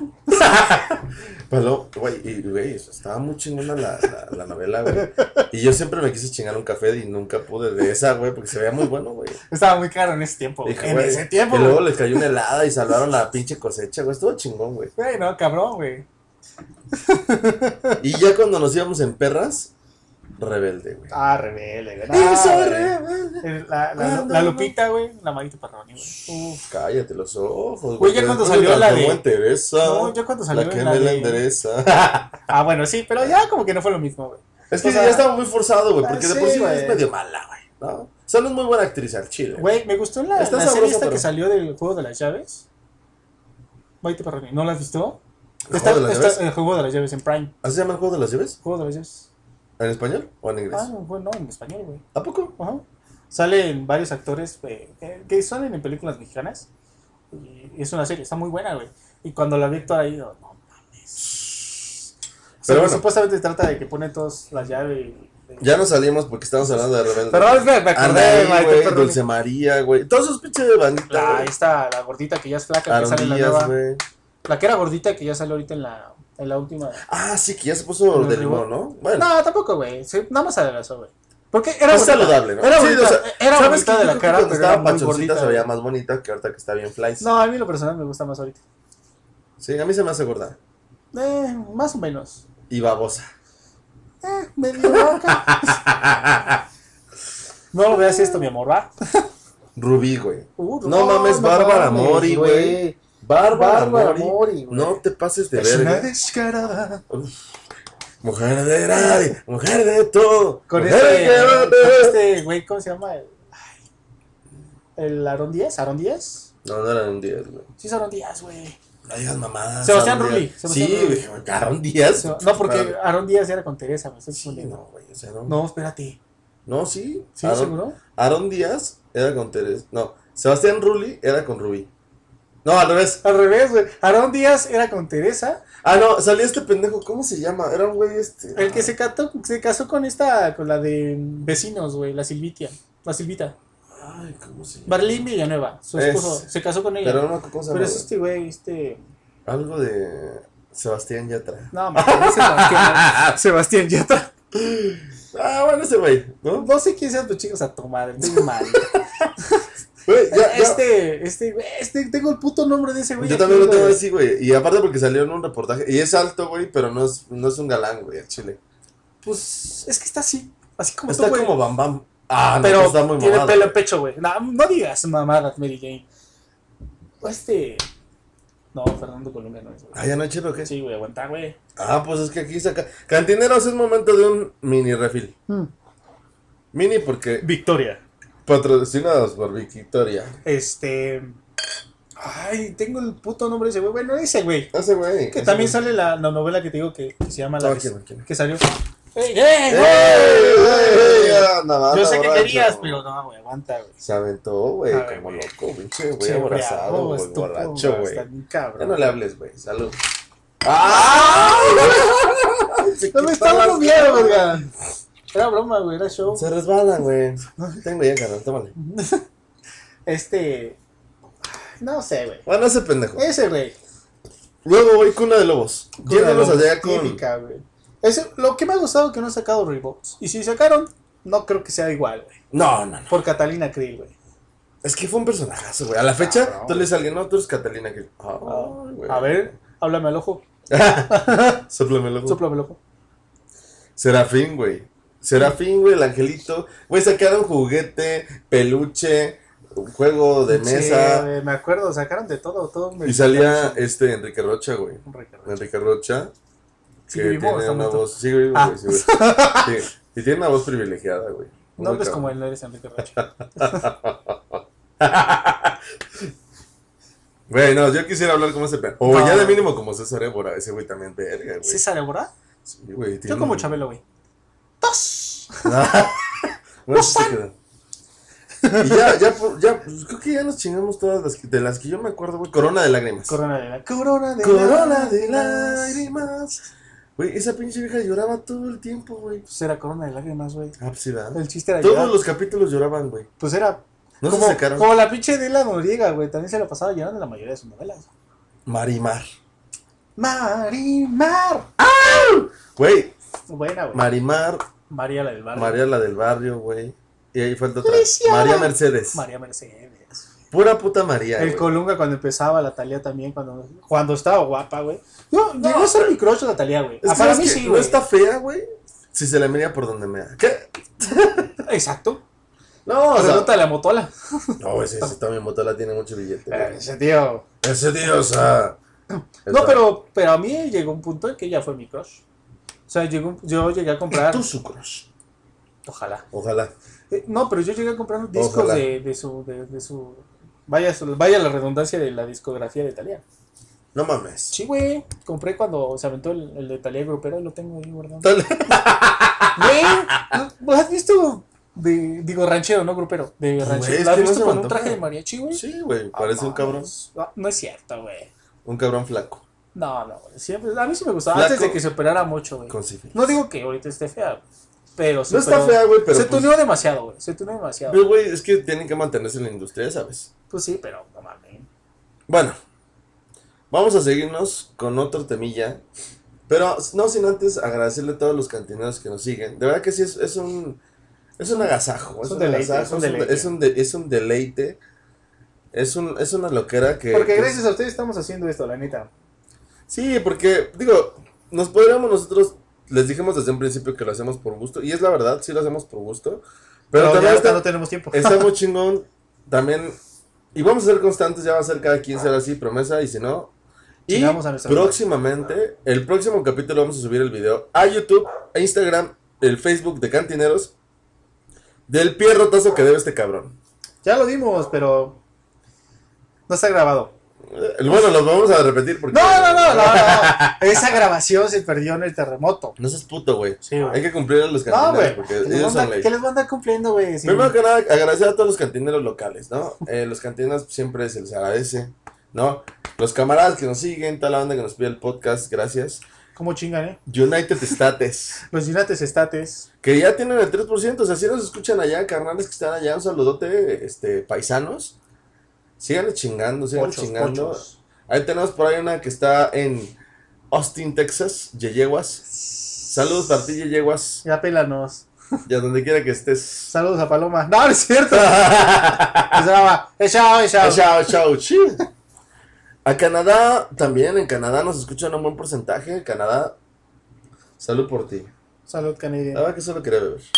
Paloma, güey, y güey, eso, estaba muy chingona la, la, la novela, güey. Y yo siempre me quise chingar un café y nunca pude de esa, güey, porque se veía muy bueno, güey. Estaba muy caro en ese tiempo. güey. Dije, en güey, ese tiempo. Y luego güey. les cayó una helada y salvaron la pinche cosecha, güey. Estuvo chingón, güey. Güey, no, cabrón, güey. Y ya cuando nos íbamos en perras, rebelde, güey. Ah, rebelde, güey. Y soy Ah, güey. rebelde. El- La, la, Cuando la no- Lupita, güey. La Marita Parroni, güey. Uf. Cállate los ojos, Güey, ya que cuando después salió la transformó de- en Teresa, No, ya cuando salió La que en la me la de- endereza. Ah, bueno, sí, pero ya como que no fue lo mismo, güey. Es que O sea, ya estaba muy forzado, güey, ah, porque de sí, por sí güey. es medio mala, güey, ¿no? O sea, no es muy buena actriz al chile. Güey, me gustó la, la Está serie sabroso, esta que pero- salió del juego de las llaves. Marita Parroni, ¿no la has visto? ¿El Está- juego de las está- llaves? El juego de las llaves en Prime. ¿Así se llama el juego de las llaves? Juego de las llaves. ¿En español o en inglés? Ah, bueno, en español, güey. ¿A poco? Ajá. Salen varios actores eh, que- que salen en películas mexicanas. Y es una serie, está muy buena, güey. Y cuando la vi toda ahí, digo, no mames. O sea, Pero bueno. Supuestamente trata de que ponen todos la llave. y- Ya nos salimos porque estábamos hablando de rebelde. Perdón, me, me acordé, Anda ahí, Maite, güey, perdón. Dulce María, güey. Todos esos pinches de La, bandita. esta, la gordita que ya es flaca, que Aaron sale en la Díaz, nueva. güey. La que era gordita que ya salió ahorita en la, en la última. Ah, sí, que ya se puso Los de Ribot. limón, ¿no? Bueno, No, tampoco, güey. Sí, nada más adelgazó, güey. Porque era Más bonita. saludable, ¿no? Era Sí, bonita, o sea, era ¿Sabes bonita qué? de Yo la creo que cara, cuando pero estaba era muy panzoncita gordita. se veía más bonita que ahorita que está bien flies. No, a mí lo personal me gusta más ahorita. Sí, a mí se me hace gorda. Eh, más o menos. Y babosa. Eh, medio loca. no lo veas esto, mi amor, ¿va? Rubí, güey. Uh, No mames, Bárbara Mori, güey. Bárbara Bárbara Mori. Mori, güey. No te pases de Es una verga. descarada. Mujer de nadie, mujer de todo. Con mujer este, que no con te- este güey, ¿cómo se llama? El, ay, el Aarón Díaz, Aarón Díaz. No, no eran un 10, güey. Sí, es Aarón Díaz, güey. No digas mamadas. Sebastián Aaron Rulli, Díaz. Sebastián Sí, Rulli. güey, Aaron Díaz. No, porque Aarón Díaz era con Teresa, me estoy Sí, confundiendo. no, güey, o sea, no. No, No, espérate. sí. ¿Sí, Aaron- seguro? Aaron Díaz era con Teres. No, Sebastián Rulli era con Rubí. No, al revés. Al revés, güey. Aarón Díaz era con Teresa, Ah, no, salía este pendejo. ¿Cómo se llama? Era un güey este. el que se, cató- se casó con esta, con la de vecinos, güey, la Silvitia. La Silvita. Ay, ¿cómo se llama? Marlene Villanueva, su Es- esposo. Se casó con ella. Pero Pero, no, me acuerdo ¿cómo se llama? es güey. este güey, este. Algo de Sebastián Yatra. No, mames, Sebastián. Sebastián Yatra. Ah, bueno, ese güey, ¿no? No sé quién sean tus chicos a tu madre, estoy mal. Güey, ya, ya. Este, este, güey, este, tengo el puto nombre de ese güey. Yo aquí, también lo tengo güey. así, güey. Y aparte porque salió en un reportaje. Y es alto, güey, pero no es, no es un galán, güey, al chile. Pues es que está así, así como Está tú, güey. como Bam Bam. Ah, no, pero está muy tiene mamado. pelo en pecho, güey. No, no digas mamadas, Mary Jane. O Este. No, Fernando Colombia no es, güey. Ah, ya no es chile, ¿o qué? Sí, güey, aguanta, güey. Ah, pues es que aquí saca. Cantineros es momento de un mini refil. Mini porque Victoria. patrocinados por Victoria. Este. Ay, tengo el puto nombre de ese güey. Bueno, ese güey. Ese güey. Que ese también güey. sale la, la novela que te digo que, que se llama La No, que- aquí no, aquí no. que salió. ¡Ey, ey, ey! Anda, Yo anda, sé que borracho. querías, pero no, güey, aguanta, güey. Se aventó, güey, A ver, como güey. loco, pinche güey, Che, abrazado, bravo, güey, estúpido, borracho, güey. está bien Ya cabrón. no le hables, güey, salud. ¡Ah! Se No me quitó estaba las moviendo, manos. verga. Era broma, güey, era show. Se resbala, güey. Tengo ya, carnal, tómale. Este. No sé, güey. Bueno, ese pendejo. Ese, güey. Luego, güey, cuna de lobos. Llévanos Con la allá con. típica, güey. Ese- lo que me ha gustado que no han sacado Reeboks. Y si sacaron, no creo que sea igual, güey. No, no, no. Por Catalina Krill, güey. Es que fue un personajazo, güey. A la fecha, Cabrón. tú le dices a alguien, no, tú eres Catalina Krill. Ay, güey. a ver, háblame al ojo. Sóplame el ojo. Sóplame al ojo. Serafín, güey. Serafín, güey, el angelito. Güey, sacaron juguete, peluche, un juego de Sí, mesa. güey, me acuerdo, sacaron de todo, todo. me- y salía este Enrique Rocha, güey. Un recargo. Enrique Rocha. Sí, que vivo, tiene está una muerto. voz. Sí, vivo, Ah. güey, sí, güey. Sí. Y tiene una voz privilegiada, güey. No Muy hables cabrón. como él, no eres Enrique Rocha. Güey, no, yo quisiera hablar como ese perro. O No. ya de mínimo como César Évora, ese güey también, verga, güey. ¿César Évora? Sí, güey. Yo tiene como un- Chabelo, güey. ¡Tos! Bueno, sí se quedó. Y ya, ya, por- ya, pues, creo que ya nos chingamos todas las que- de las que yo me acuerdo, güey. Corona de lágrimas. Corona de la... Corona de Corona de lágrimas. lágrimas. Güey, esa pinche vieja lloraba todo el tiempo, güey. Pues era Corona de lágrimas, güey. Ah, pues sí, ¿verdad? El chiste era llorar. Todos los capítulos lloraban, güey. Pues era No como, se sacaron. como la pinche de la Noriega, güey. También se la pasaba llorando en la mayoría de sus novelas. Marimar. Marimar. Güey, Buena, güey. Marimar, María la del barrio. María la del barrio, güey. Y ahí falta otra. Luciana. María Mercedes. María Mercedes. Pura puta María, El güey. Colunga cuando empezaba, la Talía también, cuando, cuando estaba guapa, güey. No, llegó a ser mi crush la Talía, güey. Es Ah, que, Para ¿sabes mí qué? sí, No güey. está fea, güey. Si se la mira por donde me da. ¿Qué? Exacto. No, o sea, Renata de la motola. Eh, No, ese, ese también Motola tiene mucho billete. güey. Ese tío. Ese tío, o sea. No, pero, pero a mí llegó un punto en que ya fue mi crush. O sea, llegó, un- yo llegué a está- comprar. Tú su crush. Ojalá. Ojalá. Eh, no, pero yo llegué a comprar discos Ojalá. de, de su. De, de su vaya, su- vaya la redundancia de la discografía de Talía. No mames. Sí, güey. Compré cuando se aventó el, el de Talía Grupero. Lo tengo ahí guardado. Tal- Güey, ¿lo has visto? De, digo, ranchero, no grupero. De ranchero. es ¿Lo has que no visto se me con un antoja. traje de mariachi, güey? Sí, güey. Parece un Ah, cabrón. No, no es cierto, güey. Un cabrón flaco. No, no, güey. Siempre, a mí sí me gustaba. Flaco. Antes de que se operara mucho, güey. Con sífilis. No digo que ahorita esté fea, pero sí, No está pero- fea, güey, pero. se pues- tuneó demasiado, güey. Se tuneó demasiado. pero, güey, es que tienen que mantenerse en la industria, ¿sabes? Pues sí, pero no mames. Bueno. Vamos a seguirnos con otro temilla. Pero no sin antes agradecerle a todos los cantineros que nos siguen. De verdad que sí, es, es un. Es un agasajo. Es Es un un deleite, agasajo, es un es un de- deleite. es un de- es un deleite. Es, un, es una loquera que. Porque que- gracias a ustedes estamos haciendo esto, la neta. Sí, porque, digo, nos podríamos nosotros. Les dijimos desde un principio que lo hacemos por gusto. Y es la verdad, sí lo hacemos por gusto. Pero, Pero, ya también ahorita está, no tenemos tiempo. está muy chingón. También. Y vamos a ser constantes, ya va a ser cada quien será así, promesa. Y si no. Y Chingamos a nuestra próximamente, el próximo capítulo vamos a subir el video a YouTube, a Instagram, el Facebook de Cantineros. Del pierrotazo que debe este cabrón. Ya lo dimos, pero no está grabado. Eh, Bueno, los vamos a repetir porque. No, no, no, no, no. Esa grabación se perdió en el terremoto. No seas puto, güey. Sí, güey. Hay que cumplir a los No, cantineros güey. porque ¿Qué les ellos van a son andar- ley. ¿Qué les van a andar cumpliendo, güey? Sí. Primero que nada, agradecer a todos los cantineros locales, ¿no? Eh, los cantineros siempre se les agradece, ¿no? Los camaradas que nos siguen, toda la banda que nos pide el podcast, gracias. ¿Cómo chingan, eh? United States, Los United States. que ya tienen el 3%, o sea, si nos escuchan allá, carnales que están allá, un saludote, este, paisanos. Síganle chingando, síganle Pochos, chingando. pochos. Ahí tenemos por ahí una que está en Austin, Texas, Yeyeguas. Saludos para ti, Yeyeguas, Ya pélanos. y a donde quiera que estés. Saludos a Paloma. No, no es cierto. Se llama. eh, Chao, eh, chao. Ah, Chao, chao, chi. A Canadá, también en Canadá nos escuchan un buen porcentaje. Canadá, salud por ti. Salud, La Canadian. verdad que solo quería beber.